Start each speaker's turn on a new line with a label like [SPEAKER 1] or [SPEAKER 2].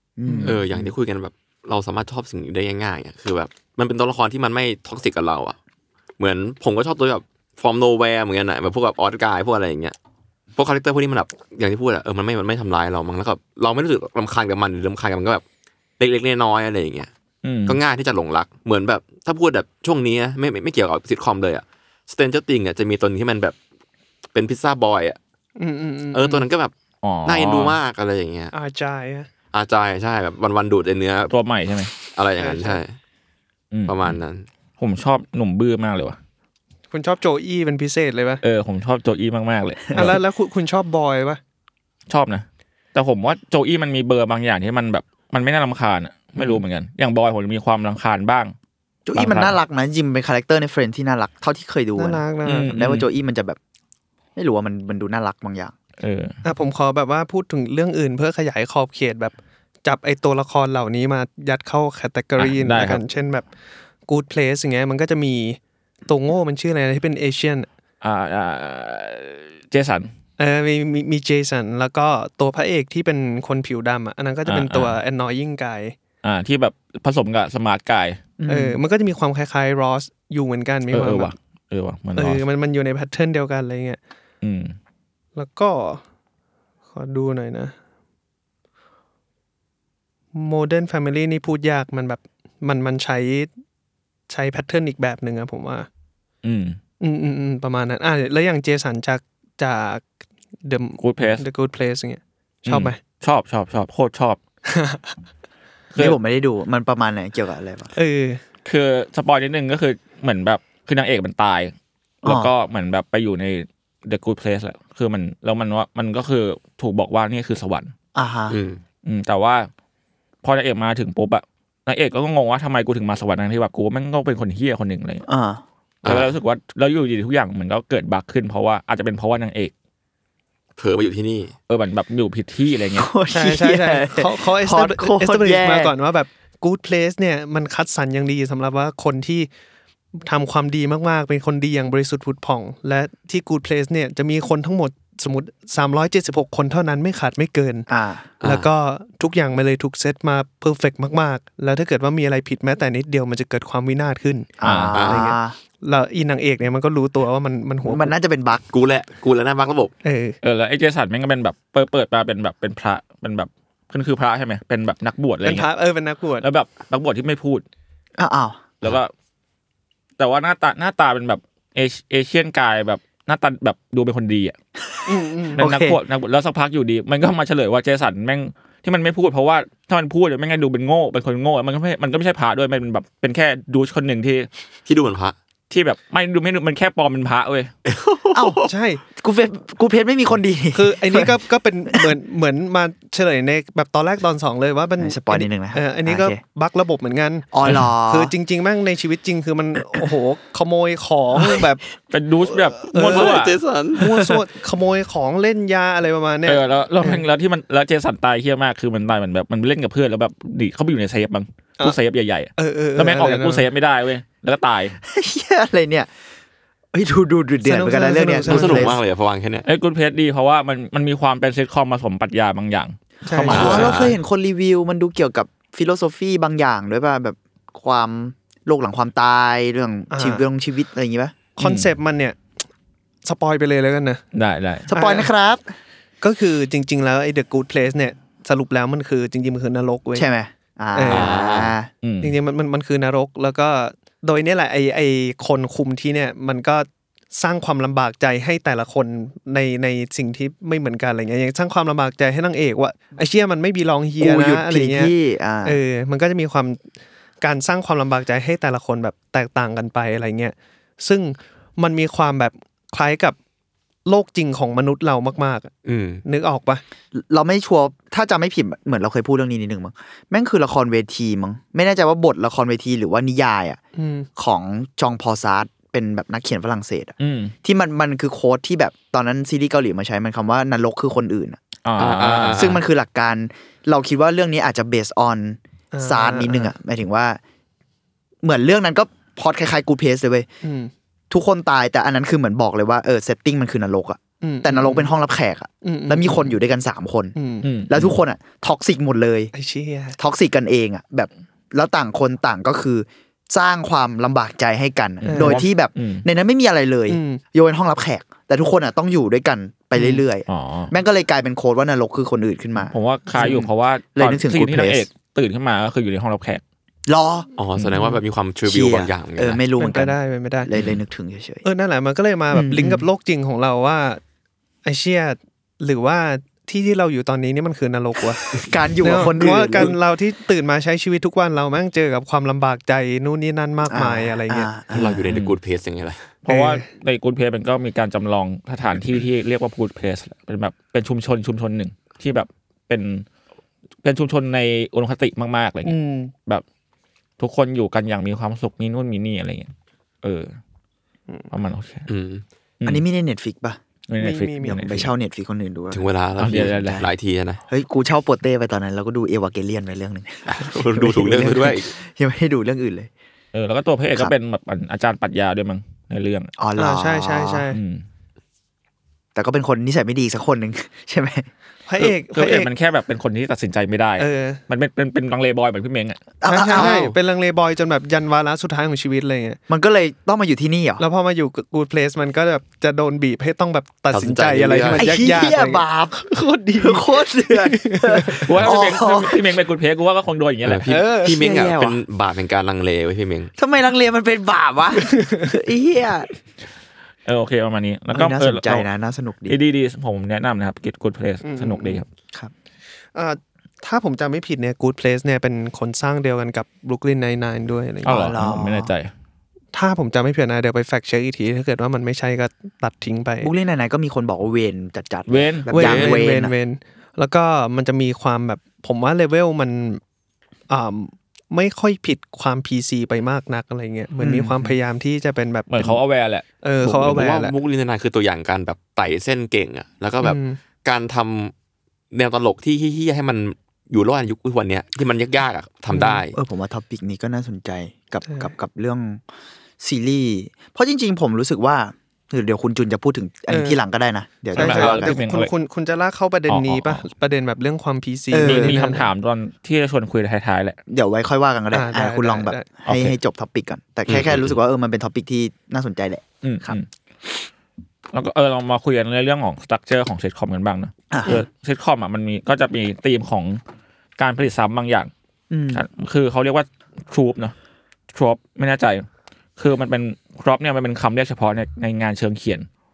[SPEAKER 1] อืม
[SPEAKER 2] เอออย่างที่คุยกันแบบเราสามารถชอบสิ่งนี้ได้ง่ายๆอ่ะคือแบบมันเป็นตัวละครที่มันไม่ท็อกซิกกับเราอ่ะเหมือนผมก็ชอบตัวแบบฟอร์มโนแวร์เหมือนกันอะแบบพวกแบบออสกายพวกอะไรอย่างเงี้ยพวกคาแรคเตอร์พวกนี้มันแบบอย่างที่พูดอะเออมันไม่มันไม่ทำร้ายเรามั้งแล้วก็เราไม่รู้สึกรำคาญกับมันหรือรำคาญกับมันก็แบบเล็กๆน้อยๆอะไรอย่างเงี้ย
[SPEAKER 3] อืม
[SPEAKER 2] ก็ง่ายที่จะหลงรัก เหมือนแบบถ้าพูดแบบช่วงนี้นะไม่ไม่ไม่เกี่ยวกับซิทคอมเลยอะสเตนเจอร์ติงเนี่ยจะมีตัวหนงที่มันแบบเป็นพิซซ่าบอยอะ
[SPEAKER 4] อืมอืมอืม
[SPEAKER 2] เออตัวนั้นก็แบบ
[SPEAKER 3] อ๋อ
[SPEAKER 2] น่าเอ็นดูมากอะไรอย่างเงี้ย
[SPEAKER 4] อาจายอะ
[SPEAKER 2] อาจายใช่แบบวันวันๆดูดแต่เนื้อ
[SPEAKER 3] ตัวใหม่ใช่ไหม
[SPEAKER 2] อะไรอย่างนั้นใช่
[SPEAKER 3] อื
[SPEAKER 2] ประมาณนั้น
[SPEAKER 3] ผมชอบหนุ่มบื้อมากเลยว่ะ
[SPEAKER 4] คุณชอบโจอี้เป็นพิเศษเลยปะ
[SPEAKER 3] เออผมชอบโจอี้มากๆเลย
[SPEAKER 4] อ่ะแล้วแล้วคุณคุณชอบบอยปะ
[SPEAKER 3] ชอบนะ แต่ผมว่าโจอี้มันมีเบอร์บางอย่างที่มันแบบมันไม่น่ารำคาญอะไม่รู้เหมือนกัน อย่างบอยผมมีความรำคาญบ้าง
[SPEAKER 1] โจอี้มัน
[SPEAKER 3] บางครั้ง
[SPEAKER 1] น่ารักนะจิมเป็นคาแรคเตอร์ในเฟรนด์ที่น่ารักเท่าที่เคยดู
[SPEAKER 4] น่า
[SPEAKER 1] นะ
[SPEAKER 4] รักนะ
[SPEAKER 3] อืม
[SPEAKER 1] ได้ว่าโจอี้มันจะแบบ ไม่รู้ว่ามันมันดูน่ารักบางอย่าง
[SPEAKER 3] เออ
[SPEAKER 4] อ่ะผมขอแบบว่าพูดถึงเรื่องอื่นเพื่อขยายขอบเขตแบบจับไอตัวละครเหล่านี้มายัดเข้าแคตตากรี
[SPEAKER 3] อ่ะได้
[SPEAKER 4] นะ
[SPEAKER 3] ค
[SPEAKER 4] ค
[SPEAKER 3] รั
[SPEAKER 4] รับ บเช่นแบบ good place อย่างเงี้ยมันก็จะมีตัวโง่มันชื่ออะไรนะที่เป็นเอเชียน
[SPEAKER 3] อ่าอ่าเจสัน
[SPEAKER 4] เออมีมีมีเจสันแล้วก็ตัวพระเอกที่เป็นคนผิวดำอ่ะอันนั้นก็จะเป็น
[SPEAKER 3] อ่า
[SPEAKER 4] ตัว annoying guy
[SPEAKER 3] อ่า ที่แบบผสมกับสมาร์ทกาย
[SPEAKER 4] เออมันก็จะมีความคล้ายๆ Ross อยู่เหมือนกันมี
[SPEAKER 3] เออ
[SPEAKER 4] ควา
[SPEAKER 3] เอ
[SPEAKER 4] ม
[SPEAKER 3] อ
[SPEAKER 4] แบ
[SPEAKER 3] ว่ะ
[SPEAKER 4] บ
[SPEAKER 3] เออว่ะมัน
[SPEAKER 4] เอ
[SPEAKER 3] รอ
[SPEAKER 4] อมันมันอยู่ในแพทเทิร์นเดียวกันอะไรเงี้ย
[SPEAKER 3] อืม
[SPEAKER 4] แล้วก็ ขอดูหน่อยนะ Modern Family นี่พูดยากมันแบบมันมันใช้ใช้แพทเทิร์นอีกแบบหนึ่งอะผมว่า
[SPEAKER 3] อืม
[SPEAKER 4] อืมอืมอืมประมาณนั้นอ่ะแล้วอย่างเจสันจากจาก The
[SPEAKER 3] กูดเพส
[SPEAKER 4] The Good Place อย่างเงี้ยชอบไหม
[SPEAKER 3] ชอบชอบชอบโคตรชอบ
[SPEAKER 1] นี่ผมไม่ได้ดูมันประมาณไหนเกี่ยวกับอะไรปะ
[SPEAKER 4] เออ
[SPEAKER 3] คือสปอยนิดนึงก็คือเหมือนแบบคือนางเอกมันตาย
[SPEAKER 1] อ๋อ
[SPEAKER 3] แล้วก็เหมือนแบบไปอยู่ใน The Good Place แหละคือมันแล้วมันว่ามันก็คือถูกบอกว่านี่คือสวรรค์
[SPEAKER 1] อ่าฮะ
[SPEAKER 2] อืม
[SPEAKER 3] อืมแต่ว่าพอนางเอกมาถึงปุ๊บอะนางเอกก็งงว่าทำไมกูถึงมาสวรรค์ทั้งที่แบบกูแม่งก็เป็นคนเฮี้ยคนหนึ่งอะไรอย่างเลย
[SPEAKER 1] อ่า
[SPEAKER 3] แล้ว
[SPEAKER 2] อ่า
[SPEAKER 3] เรารู้สึกว่าแล้วอยู่ดีๆทุกอย่างมันก็เกิดบั๊กขึ้นเพราะว่าอาจจะเป็นเพราะว่านางเอก
[SPEAKER 2] เผลอมาอยู่ที่นี่
[SPEAKER 3] เออเหมือนแบบอยู่ผิดที่อะไรเงี้ย
[SPEAKER 4] ใช่ใช่ใช่เขาเขาเอสเตอร์
[SPEAKER 1] โค
[SPEAKER 4] เอส
[SPEAKER 1] ต
[SPEAKER 4] เต
[SPEAKER 1] ร
[SPEAKER 4] อร์
[SPEAKER 1] แย่
[SPEAKER 4] มาก่อนว่าแบบ good place เนี่ยมันคัดสรรอย่างดีสำหรับว่าคนที่ทำความดีมากๆ เป็นคนดีอย่างบริสุทธิ์ผุดผ่อง และที่ good place เนี่ยจะมีคนทั้งหมดสมมติ 376 คนเท่านั้นไม่ขาดไม่เกิน
[SPEAKER 1] อ่า
[SPEAKER 4] แล้วก็ทุกอย่างมาเลยถูกเซตมาเพอร์เฟกมากๆ แล้วถ้าเกิดว่ามีอะไรผิดแม้แต่นิดเดียวมันจะเกิดความวินาศขึ้น
[SPEAKER 1] อ่า
[SPEAKER 2] อ่า
[SPEAKER 4] แล้วอีนางเอกเนี่ยมันก็รู้ตัวว่ามันมันหัว
[SPEAKER 1] มันน่าจะเป็นบั๊ก
[SPEAKER 2] กูแหละ กูแหละหน้าบักระบบ
[SPEAKER 4] เออ
[SPEAKER 3] เออแล้วไอ้เจสันแม่งก็เป็นแบบเปิดเปิดมาเป็นแบบเป็นพระเป็นแบบคือคือพระใช่ไหมเป็นแบบนักบวชอะไร
[SPEAKER 4] เป็นพ
[SPEAKER 3] เงี้
[SPEAKER 4] ระ
[SPEAKER 3] ย
[SPEAKER 4] เออเป็นนักบวช
[SPEAKER 3] แล้วแบบนักบวชที่ไม่พูด
[SPEAKER 1] อ้าวอ้าว
[SPEAKER 3] แล้วก็ แต่ว่าหน้าตาหน้าตาเป็นแบบเอเชเอเชียนกายแบบหน้าตาแบบดูเป็นคนดีอ่ะเป็นนักบวชนักบวชแล้วสักพักอยู่ดี มันก็มาเฉลยว่าเจสันแม่งที่มันไม่พูดเพราะว่าถ้ามันพูดเดี๋ยวแม่งก็ดูเป็นโง่เป็นคนโง่มันก็ไม่มันก็ไม่ใช่พระด้วยมันเป็นแบบเป็นแค่ดูชคนหนึ่งที่
[SPEAKER 2] ที่ดูเหมือนพระ
[SPEAKER 3] ที่แบบไม่ดูไม่ดูมันแค่ปลอมเป็นพระเว้ย
[SPEAKER 1] อ้าว
[SPEAKER 4] ใช่
[SPEAKER 1] กูเพจกูเพจไม่มีคนดี
[SPEAKER 4] คือไอ้นี่ก็ก็เป็นเหมือนเหมือนมาเฉลยในแบบตอนแรกตอนสองเลยว่ามัน
[SPEAKER 1] ไหนสปอยนิดนึงนะ
[SPEAKER 4] เอออันนี้ก็
[SPEAKER 1] โอเค
[SPEAKER 4] บั๊กระบบเหมือนกัน
[SPEAKER 1] อ๋อเหรอ
[SPEAKER 4] คือจริงๆแม่งในชีวิตจริงคือมัน โอ้โหขโมยของ แบบ
[SPEAKER 3] เป็นดูชแบบมั่วซั่ว
[SPEAKER 2] เจสัน
[SPEAKER 4] มั่วซั่วขโมยของเล่นยาอะไรประมาณเนี้ย
[SPEAKER 3] เออแล้วแล้วแม่งแล้วที่มันแล้วเจสันตายเฮี้ยมากคือมันตายเหมือนแบบมันเล่นกับเพื่อนแล้วแบบดิเขาไปอยู่ในเซฟบางตู้เซฟใหญ่ๆอะ
[SPEAKER 4] เออเออ
[SPEAKER 3] แล้วแม่งออกจากตู้เซฟไม่ได้เว้ยแล้วก็ตาย
[SPEAKER 1] เฮีย อะไรเนี่ยเฮ้ยดูดูดูเดือดเหมือนกันนะเรื่องเนี้ย
[SPEAKER 2] กูสนุกมากเลยอะพอฟังแค่เนี้ย
[SPEAKER 3] เอ้ยกุณเพชรดีเพราะว่ามันมันมีความเป็นซิทคอมผสมปรัชญาบางอย่าง
[SPEAKER 4] ใช่
[SPEAKER 3] เข้ามา
[SPEAKER 1] อ๋อ
[SPEAKER 2] อ่า
[SPEAKER 1] เราเคยเห็นคนรีวิวมันดูเกี่ยวกับฟิโลโซฟีบางอย่างด้วยป่ะแบบความโลกหลังความตายเรื่องชีวิตเรื่องชีวิตอะไรอย่างงี้ป่ะ
[SPEAKER 4] คอนเซปต์มันเนี่ยสปอยไปเลยแล้วกันนะ
[SPEAKER 3] ได้ได้
[SPEAKER 1] สปอยล์นะครับ
[SPEAKER 4] ก็คือจริง ๆ แล้วไอ้ The Good Place เนี่ยสรุปแล้วมันคือจริงๆมันคือนรกเว้ย
[SPEAKER 1] ใช่ไหมอ่า
[SPEAKER 4] เอ
[SPEAKER 3] อืม
[SPEAKER 4] จริงๆมันมันมันคือนรกแล้วก็โดยเนี่ยแหละไอไอคนคุมที่เนี่ยมันก็สร้างความลำบากใจให้แต่ละคนในในสิ่งที่ไม่เหมือนกันอะไรเงี้ยอย่างสร้างความลำบากใจให้นางเอกว่าไอเชี่ยมันไม่บีลองเฮีย
[SPEAKER 1] กูหยุด
[SPEAKER 4] นะอะไร
[SPEAKER 1] ผิด
[SPEAKER 4] เงี้ย
[SPEAKER 1] ที่อ่า
[SPEAKER 4] เออมันก็จะมีความการสร้างความลำบากใจให้แต่ละคนแบบแตกต่างกันไปอะไรเงี้ยซึ่งมันมีความแบบคล้ายกับโลกจริงของมนุษย์เรามากๆอะ
[SPEAKER 2] อืม
[SPEAKER 4] นึกออกปะ
[SPEAKER 1] เราไม่ชัวร์ถ้าจำไม่ผิดเหมือนเราเคยพูดเรื่องนี้นิดนึงมั้งแม่งคือละครเวทีมั้งไม่แน่ใจว่าบทละครเวทีหรือว่านิยายอ่ะ
[SPEAKER 4] อืม
[SPEAKER 1] ของจองพอซาร์ดเป็นแบบนักเขียนฝรั่งเศสอะ
[SPEAKER 3] อืม
[SPEAKER 1] ที่มันมันคือโค้ดที่แบบตอนนั้นซีรีส์เกาหลีมาใช้มันคำว่านรกคือคนอื่นอะ
[SPEAKER 3] อ่า
[SPEAKER 2] อ่า
[SPEAKER 1] ซึ่งมันคือหลักการเราคิดว่าเรื่องนี้อาจจะ based on ซาร์นิดนึงอ่ะหมายถึงว่า เหมือนเรื่องนั้นก็พล็อดคล้ายๆกูเพสเลยเว้ย
[SPEAKER 4] อืม
[SPEAKER 1] ทุกคนตายแต่อันนั้นคือเหมือนบอกเลยว่าเออเซตติ้งมันคือนรกอ่ะ
[SPEAKER 4] อืม
[SPEAKER 1] แต่นรกเป็นห้องรับแขกอ่ะ
[SPEAKER 4] อือื
[SPEAKER 1] แล้วมีคนอยู่ด้วยกันสามคน
[SPEAKER 4] อืม
[SPEAKER 3] อืม
[SPEAKER 1] แล้วทุกคนอ่ะท็อกซิกหมดเลย
[SPEAKER 4] ไอเชี่ย
[SPEAKER 1] ท็อกซิกกันเองอ่ะแบบแล้วต่างคนต่างก็คือ สร้างความลำบากใจให้กันอะ
[SPEAKER 4] เออ
[SPEAKER 1] โดยที่แบบ
[SPEAKER 3] อืม
[SPEAKER 1] ในนั้นไม่มีอะไรเลย
[SPEAKER 4] อืม
[SPEAKER 1] โยนห้องรับแขก แต่ทุกคนอ่ะต้องอยู่ด้วยกันไปเรื่อย
[SPEAKER 3] อ๋อ
[SPEAKER 1] ๆแม่งก็เลยกลายเป็นโค้ดว่านรกคือคนอื่นขึ้นมา
[SPEAKER 3] ผมว่าคล้ายอยู่เพราะว่า
[SPEAKER 1] เลยนึกถึง
[SPEAKER 3] สิ่งที่
[SPEAKER 1] Good
[SPEAKER 3] นาง
[SPEAKER 1] Place
[SPEAKER 3] เอกตื่นขึ้นมาก็คืออยู่ในห้องรับแขก
[SPEAKER 1] รอ
[SPEAKER 2] อ๋อแสดงว่าแบบมีความทริวิวบางอย่างหมืน
[SPEAKER 1] เอ
[SPEAKER 2] กัน
[SPEAKER 1] อ
[SPEAKER 2] นะ
[SPEAKER 1] ไม่รู้เห
[SPEAKER 4] มั
[SPEAKER 1] มือ
[SPEAKER 4] น
[SPEAKER 1] นกั
[SPEAKER 4] ก็
[SPEAKER 1] น
[SPEAKER 4] ได้มันไม่ได้
[SPEAKER 1] เลยเลยนึกถึงเฉย
[SPEAKER 4] เออนั่นแหละมันก็เลยมาแบบลิงก์กับโลกจริงของเราว่าไอเชียหรือว่าที่ที่เราอยู่ตอนนี้นี่มันคือนรกวะ
[SPEAKER 1] ๆ การอยู่กับคน
[SPEAKER 4] เพ
[SPEAKER 1] อื่น
[SPEAKER 4] ราะว่าการเราที่ตื่นมาใช้ชีวิตทุกวันเราแม่งเจอกับความลำบากใจนู่นนี่นั่นมากมายอะไรเงี้ย
[SPEAKER 1] อ่า
[SPEAKER 2] เราอยู่ใน The Good Place อย่างเงี้ยแหละ
[SPEAKER 3] เพราะว่าในกูดเพลสมันก็มีการจำลองสถานที่ที่เรียกว่ากูดเพลสเป็นแบบเป็นชุมชนชุมชนหนึ่งที่แบบเป็นเป็นชุมชนในอุดมคติมากๆอะไรเงี้ย
[SPEAKER 4] อืม
[SPEAKER 3] แบบทุกคนอยู่กันอย่างมีความสุขมีนู่นมีนี่อะไรเงี้ย เอออประมาณโอเค
[SPEAKER 2] อืม
[SPEAKER 3] ม
[SPEAKER 1] อันนี้มีในเน็ตฟิกป่ะ
[SPEAKER 3] ในเน็ตฟลิก
[SPEAKER 4] มี
[SPEAKER 1] เดี๋ยวผมไปเช่าเน็ตฟิกคนอื่นดูว่า
[SPEAKER 2] ถึงเวลาแล้ว
[SPEAKER 3] เอาเดี๋ยวๆๆ
[SPEAKER 2] หลายทีแล้วนะ
[SPEAKER 1] เฮ้ยกูเช่าโปเต้ไปตอนนั้นเราก็ดูเอวาเกเลียนไปเรื่องห นึ่ง
[SPEAKER 2] ดูถูกเรื่องไปด้วย
[SPEAKER 1] ยังไม่ได้ดูเรื่องอื่นเลย
[SPEAKER 3] เออแล้วก็ตัวพระเอกก็เป็นแบบอาจารย์ปรัชญาด้วยมั้งในเรื่อง
[SPEAKER 1] อ๋อเหรอ
[SPEAKER 4] อ่า
[SPEAKER 1] อ
[SPEAKER 4] ใช่ใช่ใช่
[SPEAKER 3] อืม
[SPEAKER 1] แต่ก็เป็นคนนิสัยไม่ดีสักคนหนึ่ง ใช่ไหม
[SPEAKER 4] พระเอก
[SPEAKER 3] คื
[SPEAKER 4] พ
[SPEAKER 3] อ
[SPEAKER 4] ระ
[SPEAKER 3] เอ
[SPEAKER 4] เอก ก
[SPEAKER 3] มันแค่แบบเป็นคนที่ตัดสินใจไม่ได้
[SPEAKER 4] เออ
[SPEAKER 3] มันเป็นเป็นเป็นลังเลบอยเหมือนพี่เม้งอ่ะ
[SPEAKER 1] อ้าว
[SPEAKER 4] ใช่ใช่
[SPEAKER 1] อ้าว
[SPEAKER 4] ใช่เป็นลังเลบอยจนแบบยันวาระสุดท้ายของชีวิตอะไรเงี้ย
[SPEAKER 1] มันก็เลยต้องมาอยู่ที่นี่เหรอ
[SPEAKER 4] แล้วพอมาอยู่กูดเพลสมันก็แบบจะโดนบีบให้ต้องแบบตัดสินใจ
[SPEAKER 2] ตัดสินใจ
[SPEAKER 4] อะไรที่มัน
[SPEAKER 1] ไอ้
[SPEAKER 4] ยาก
[SPEAKER 1] เหี้ย
[SPEAKER 4] ๆอะไรเงี้ย
[SPEAKER 1] บาปโคตรดีโคตรเดือด
[SPEAKER 3] กูว่าถ้าพี่เม้ง
[SPEAKER 1] อ๋อ
[SPEAKER 3] ถ้าพี่เม้งเป็นกุดเพลสกูว่าก็คงโดนอย่างเงี้ยแหละ
[SPEAKER 2] พี่พี่เม้งอะ
[SPEAKER 1] แย่ว่ะ
[SPEAKER 2] เป็นบาปแห่งการลังเลไว้ยพี่เม้ง
[SPEAKER 1] ทำไมลังเลมันเป็นบาปวะ ไอ้เหี้ย
[SPEAKER 3] เออโอเคประมาณนี้ แล้วก็
[SPEAKER 1] เออ
[SPEAKER 3] เอ
[SPEAKER 1] น่าส
[SPEAKER 3] อน
[SPEAKER 1] ใจนะน่าสนุกดี
[SPEAKER 3] ดีดีดีผมแนะนำนะครับกิจกุดเพลสสนุกดีครับ
[SPEAKER 4] เอ่อถ้าผมจำไม่ผิดเนี่ยกูดเพลสเนี่ยเป็นคนสร้างเดียวกันกับบรุกลินไนน์ด้วยอะไร
[SPEAKER 3] เอ้า
[SPEAKER 4] เงี้ย
[SPEAKER 3] เหร
[SPEAKER 1] เหร
[SPEAKER 3] อ
[SPEAKER 1] อ
[SPEAKER 3] ผมไม่แน่ใจ
[SPEAKER 4] ถ้าผมจำไม่ผิดนะเดี๋ยวไปแฟกเช็คอีกทีถ้าเกิดว่ามันไม่ใช่ก็ตัดทิ้งไป
[SPEAKER 1] บุกเล่นไหนๆก็มีคนบอกว่าเวนจัดๆ
[SPEAKER 3] เวน
[SPEAKER 1] แบบ
[SPEAKER 4] เว้
[SPEAKER 1] อน ยาง
[SPEAKER 4] เว้
[SPEAKER 1] เวน
[SPEAKER 4] เว้
[SPEAKER 1] น
[SPEAKER 4] น
[SPEAKER 1] อะ
[SPEAKER 4] เว้นแล้วก็มันจะมีความแบบผมว่าเลเวลมันอ่าไม่ค่อยผิดความ PC ไปมากนักอะไรเงี้ยเหมือนมีความพยายามที่จะเป็นแบบ
[SPEAKER 3] เหมือนเขาเอาแวร์แหละ
[SPEAKER 4] เออเขาเอาแว
[SPEAKER 2] ผมว่า
[SPEAKER 4] ร์แหละ
[SPEAKER 2] มุกลินานายคือตัวอย่างการแบบไต่เส้นเก่งอะแล้วก็แบบ
[SPEAKER 4] อืม
[SPEAKER 2] การทำแนวตลกที่เฮี้ยๆให้มันอยู่รอดในยุคทุกวันเนี้ยที่มันยากๆอะทำได้
[SPEAKER 1] เออผมว่าท็อปิกนี้ก็น่าสนใจกับกับกับเรื่องซีรีส์เพราะจริง ๆ ผมรู้สึกว่าหรือเดี๋ยวคุณจุนจะพูดถึงอันนี้
[SPEAKER 4] เออ
[SPEAKER 1] ที่หลังก็ได้นะ เดี๋ยว
[SPEAKER 4] ใช่
[SPEAKER 1] จะ
[SPEAKER 4] ใช่
[SPEAKER 1] พูด
[SPEAKER 3] แล้
[SPEAKER 1] กั
[SPEAKER 3] เดี๋ย
[SPEAKER 4] แต่
[SPEAKER 3] ว
[SPEAKER 1] น
[SPEAKER 3] ป็น
[SPEAKER 4] คุณคุณคุณจะลากเข้าประเด็นนี้ปะ
[SPEAKER 3] อ๋ออ๋อ
[SPEAKER 4] ประเด็นแบบเรื่องความ PC
[SPEAKER 1] เออ
[SPEAKER 3] มี
[SPEAKER 4] นู่น
[SPEAKER 3] มี
[SPEAKER 4] นี่นั่น
[SPEAKER 3] คำถามตอนที่จะชวนคุยท้ายๆแหละ
[SPEAKER 1] เดี๋ยวไว้ค่อยว่ากันก็ได้
[SPEAKER 4] อ่าได้
[SPEAKER 1] อ่าคุณลองแบบ
[SPEAKER 4] ได้
[SPEAKER 3] โอเค
[SPEAKER 1] ให้ให้จบท็อปิกก่อนแต่แค่แค่รู้สึกว่าเออมันเป็นท็อปิกที่น่าสนใจแหละ
[SPEAKER 3] อืม
[SPEAKER 1] ครับ
[SPEAKER 3] อืมแล้วก็เออเรามาคุยกันในเรื่องของสตั๊กเจอร์ของเซตคอมกันบ้างเนอะ
[SPEAKER 1] อ่ะ
[SPEAKER 3] เออเซตคอมอ่ะมันมีก็จะมีธีมของการผลิตซ้ำบางอย่าง
[SPEAKER 1] อืม
[SPEAKER 3] คือเขาเรียกว่าทรูปเนาะทรูปไม่แน่ใจ คือมันเป็นครอปเนี่ยมันเป็นคำเรียกเฉพาะในในงานเชิงเขียน